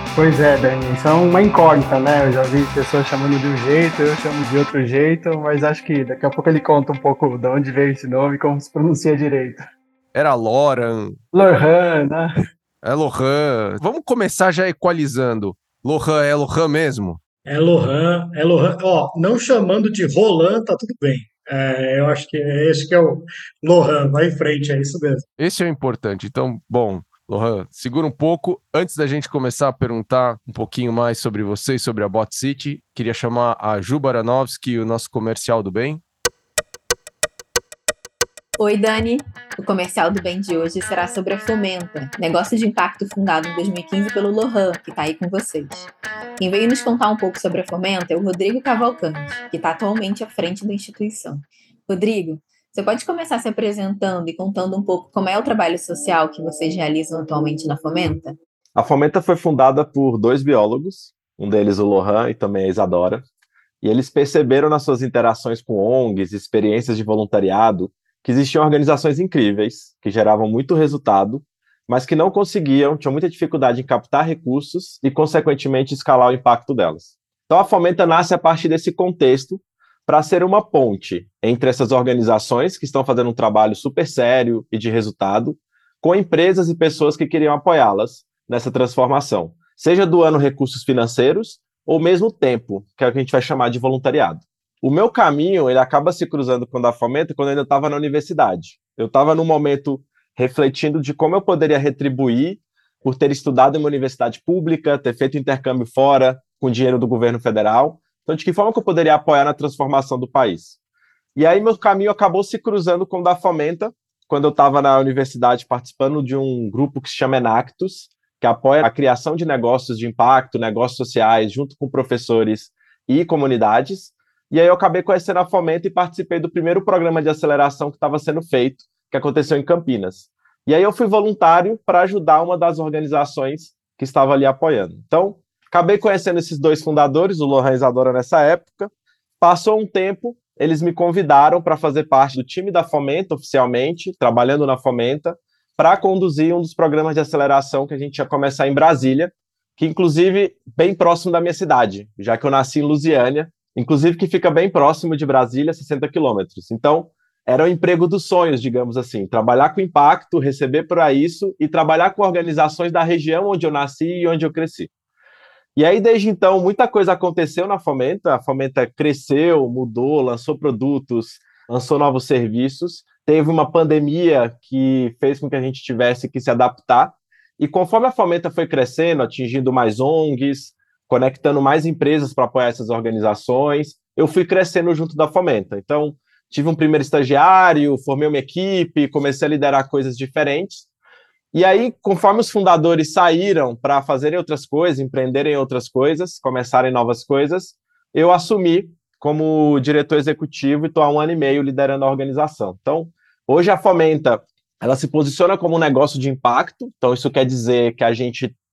Pois é, Dani, isso é uma incógnita, né? Eu já vi pessoas chamando de um jeito, eu chamo de outro jeito, mas acho que daqui a pouco ele conta um pouco de onde veio esse nome e como se pronuncia direito. Era Loran. Lohan, né? É Lohan. Vamos começar já equalizando. Lohan é Lohan mesmo? É Lohan, é Lohan. Ó, não chamando de Roland, tá tudo bem. É, eu acho que é esse que é o Lohan, vai em frente, é isso mesmo. Esse é o importante. Então, bom, Lohan, segura um pouco. Antes da gente começar a perguntar um pouquinho mais sobre você e sobre a Bot City, queria chamar a Ju Baranovski, o nosso comercial do bem. Oi, Dani. O comercial do bem de hoje será sobre a Fomenta, negócio de impacto fundado em 2015 pelo Lohan, que está aí com vocês. Quem veio nos contar um pouco sobre a Fomenta é o Rodrigo Cavalcante, que está atualmente à frente da instituição. Rodrigo, você pode começar se apresentando e contando um pouco como é o trabalho social que vocês realizam atualmente na Fomenta? A Fomenta foi fundada por dois biólogos, um deles o Lohan e também a Isadora, e eles perceberam nas suas interações com ONGs, experiências de voluntariado, que existiam organizações incríveis, que geravam muito resultado, mas que não conseguiam, tinham muita dificuldade em captar recursos e, consequentemente, escalar o impacto delas. Então, a Fomenta nasce a partir desse contexto para ser uma ponte entre essas organizações que estão fazendo um trabalho super sério e de resultado, com empresas e pessoas que queriam apoiá-las nessa transformação, seja doando recursos financeiros ou mesmo tempo, que é o que a gente vai chamar de voluntariado. O meu caminho, ele acaba se cruzando com o da Fomenta quando eu ainda estava na universidade. Eu estava num momento refletindo de como eu poderia retribuir por ter estudado em uma universidade pública, ter feito intercâmbio fora com dinheiro do governo federal. Então, de que forma que eu poderia apoiar na transformação do país? E aí meu caminho acabou se cruzando com o da Fomenta, quando eu estava na universidade participando de um grupo que se chama Enactus, que apoia a criação de negócios de impacto, negócios sociais, junto com professores e comunidades. E aí eu acabei conhecendo a Fomento e participei do primeiro programa de aceleração que estava sendo feito, que aconteceu em Campinas. E aí eu fui voluntário para ajudar uma das organizações que estava ali apoiando. Então, acabei conhecendo esses dois fundadores, o Lohan e Isadora, nessa época. Passou um tempo, eles me convidaram para fazer parte do time da Fomenta oficialmente, trabalhando na Fomenta, para conduzir um dos programas de aceleração que a gente ia começar em Brasília, que inclusive bem próximo da minha cidade, já que eu nasci em Lusiânia, inclusive que fica bem próximo de Brasília, 60 quilômetros. Então, era o emprego dos sonhos, digamos assim, trabalhar com impacto, receber para isso e trabalhar com organizações da região onde eu nasci e onde eu cresci. E aí, desde então, muita coisa aconteceu na Fomenta, a Fomenta cresceu, mudou, lançou produtos, lançou novos serviços, teve uma pandemia que fez com que a gente tivesse que se adaptar, e conforme a Fomenta foi crescendo, atingindo mais ONGs, conectando mais empresas para apoiar essas organizações. Eu fui crescendo junto da Fomenta. Então, tive um primeiro estagiário, formei uma equipe, comecei a liderar coisas diferentes. E aí, conforme os fundadores saíram para fazerem outras coisas, empreenderem outras coisas, começarem novas coisas, eu assumi como diretor executivo e estou há um ano e meio liderando a organização. Então, hoje a Fomenta, ela se posiciona como um negócio de impacto, então isso quer dizer que a gente